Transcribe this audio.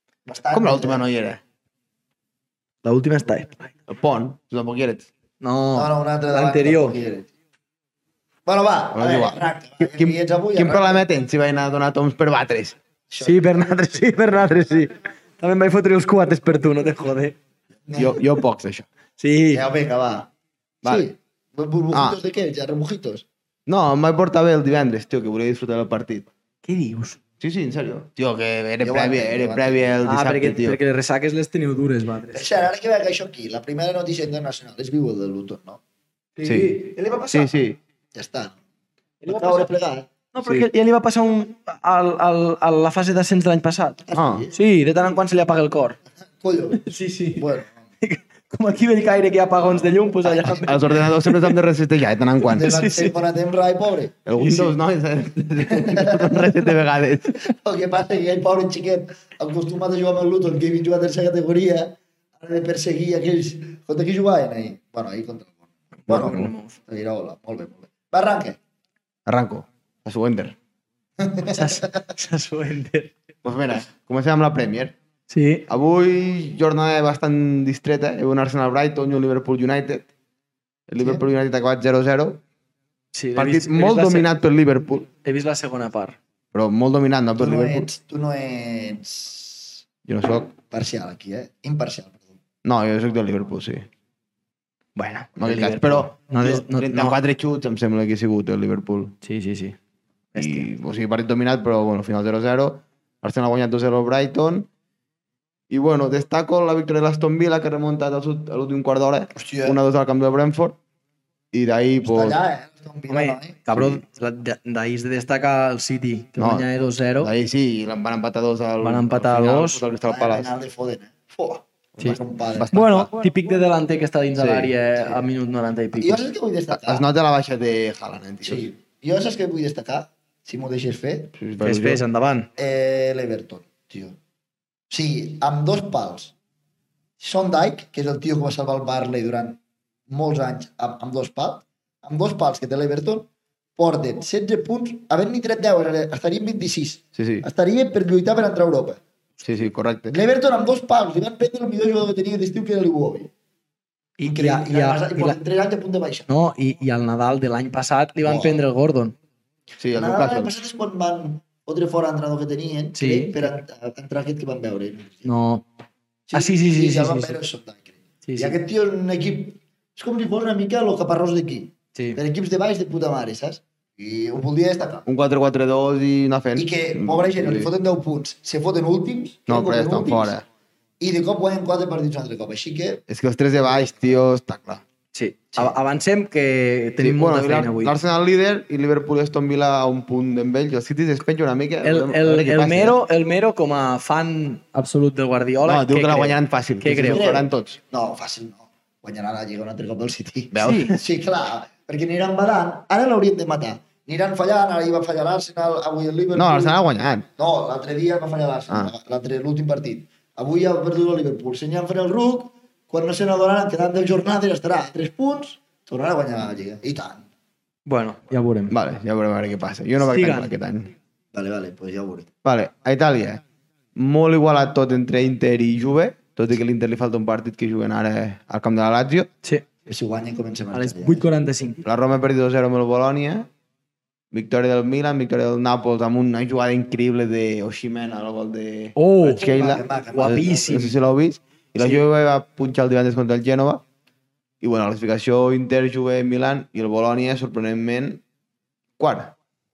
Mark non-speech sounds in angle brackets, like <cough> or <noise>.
Bastant, Com l'última no hi era? L'última està. El pont, tu tampoc hi eres. No, No, no, una altra davant, l'anterior. tampoc hi era. Bueno, va, a Bueno, és veure, igual. arranca. va, Quin, que quin, hi ets avui, quin arranca. problema tens si vaig anar a donar toms per batre's? Sí, per nosaltres sí, per nosaltres sí. També em vaig fotre els cuates per tu, no te jode. Jo, jo pocs, això. Sí, Ja, vinga, Eh, va. Va. Sí. ¿Burbujitos Ah. de qué? ¿Ya remujitos? No, em vaig portar bé el divendres, tio, que volia disfrutar del partit. què dius? Sí, sí, en sèrio. Tio, que era Jo ho prèvia, entenc, jo era ho prèvia el ah, dissabte, perquè, tio. perquè les ressaques les teniu dures, Per vosaltres. cert, ara que veig això aquí, la primera notícia internacional és viu el de Luton, no? Sí. Què li va Sí, passar? sí. Ja està. Li Va va caure passar? plegat. No, però sí. ja li va passar un, al, al, a la fase d'ascens de l'any passat. Ah, Sí, de tant en quant se li apaga el cor. Collo. <laughs> Sí, sí. Bueno, Com aquí ve el caire que hi ha apagons de llum, doncs allà... els ordenadors sempre s'han de resetejar, eh, de tant en quant. de la sí, sí, sí. sí. temps, rai, pobre. El Windows, no? S'han reset eh, de vegades. El que passa és que aquell pobre xiquet acostumat a jugar amb el Luton, que havia jugat a tercera categoria, ara de perseguir aquells... Contra qui jugaven ahir? Bueno, ahir contra el Bournemouth. Bueno, Bournemouth. no. Dirà hola, molt bé, molt bé. Va, arranque. Arranco. Doncs A su Ender. S'assuente. Doncs mira, comencem amb la Premier. Sí. Avui jornada bastant distreta. Hi havia un Arsenal Brighton i un Liverpool United. El Liverpool United ha acabat 0-0. sí he Partit vist- he vist molt la se- dominat per Liverpool. He vist la segona part. Però molt dominat, no Tu per no, Liverpool. ets, tu no ets Jo no soc... parcial aquí, eh? Imparcial, perdó. No, jo soc del Liverpool, sí. Bueno, No aquell cas, però... No, tio, no, no, 34 xuts em sembla que ha sigut el Liverpool. Sí, sí, sí. Hòstia. I, o sigui, partit dominat, però bueno, al final 0-0. Arsenal ha guanyat 2-0 al Brighton. I bueno, destaco la victòria de l'Aston Villa, que ha remuntat als ult- a l'últim quart d'hora. Hòstia, Una 2 al camp del Brentford. I d'ahir, està pues, allà, eh? Està un Home, pilot, eh? cabró, la- de- d'ahir es destaca el City, que No. guanya de 2-0. d'ahir sí, i l'en van empatar 2 al, Van empatar al final, dos. contra el Crystal Vaya Palace. final de Foden, eh? Fuà. Sí. Va ser un padre. Bastant Bueno, típic de delanter que està dins de Sí, l'àrea sí. al minut 90 i Jo pico. saps que vull destacar? Es nota la baixa de Haaland, eh, tio. Sí. Jo saps que vull destacar, si m'ho deixes fer, Sí, Fes, fes, endavant. eh, l'Everton, tio. O sigui, amb dos pals. Sondike, que és el tio que va salvar el Barley durant molts anys amb, amb dos pals, amb dos pals que té l'Everton, porten 16 punts, havent-n'hi tret 10, ara estarien 26. Sí, sí, Estaria per lluitar per entrar a Europa. sí, sí, correcte. L'Everton amb dos pals, li van prendre el millor jugador que tenia d'estiu, que era l'Iwobi. I, i, a, Increïble. i, I, a, i, i, i, la, porten 3 anys a punt de baixa. no, i, i al Nadal de l'any passat li van Oh. prendre el Gordon. Sí, el La vegada Newcastle. passada és quan van fotre fora l'entrenador que tenien Sí. crec, per ent- entrar aquest que van veure. No. Ah, sí, sí, sí, ja sí, van sí, veure sí. Sota, crec. Sí, I sí. aquest tio és un equip... És com si fos una mica el caparrós d'aquí. sí. Per equips de baix de puta mare, saps? I ho voldria destacar. Un 4-4-2 i anar fent. I que, pobra gent, li foten 10 punts, se foten últims... No, se però ja foten estan últims, fora. I de cop guanyen 4 partits un altre cop. Així que, És que els tres de baix, tio, està clar. sí. A- Avancem que tenim Sí, molta i feina l'Ar- avui. L'Arsenal líder i Liverpool i Aston Villa a un punt d'env ells. El City es despenja una mica. El, Veurem a el, veure què el, passa, Mero, el Mero, com a fan absolut del Eh? Guardiola... No, diu què que la creu? guanyaran fàcil. Què que creu? ho faran tots. no, fàcil no. Guanyarà la Lliga un altre cop del City. Veus? Sí. Sí, clar, perquè aniran badant. Ara l'haurien de matar. Aniran fallant, ara hi va fallar l'Arsenal, avui el Liverpool... No, l'Arsenal ha guanyat. No, l'altre dia va fallar Ah. l'Arsenal, l'altre l'últim partit. Avui ha perdut el Liverpool. Si n'hi el RUC, quan no se n'adonaran que quedant 10 jornades estarà a 3 punts, tornarà a guanyar la Lliga. I tant. Bueno, ja ho veurem. Vale, ja veurem a veure què passa. Jo no vaig Sigan. calcular aquest any. Vale, vale, pues ja ho veuré. Vale, a Itàlia. Molt igualat tot entre Inter i Juve, tot i que a l'Inter li falta un partit que juguen ara al camp de la Lazio. Sí, Si guanyen comencem a les marxar ja. 8.45. La Roma ha perdut 2-0 amb el Bologna. Victòria del Milan, victòria del Nàpols amb una jugada increïble de Osimhen al gol de Oh, Keila. Maca, maca, maca. No Guapíssim. sé si l'heu vist. I la Sí. Juve va punxar el divendres contra el Gènova. I bueno, la classificació Inter, Juve, Milan i el Bologna, sorprenentment, quart.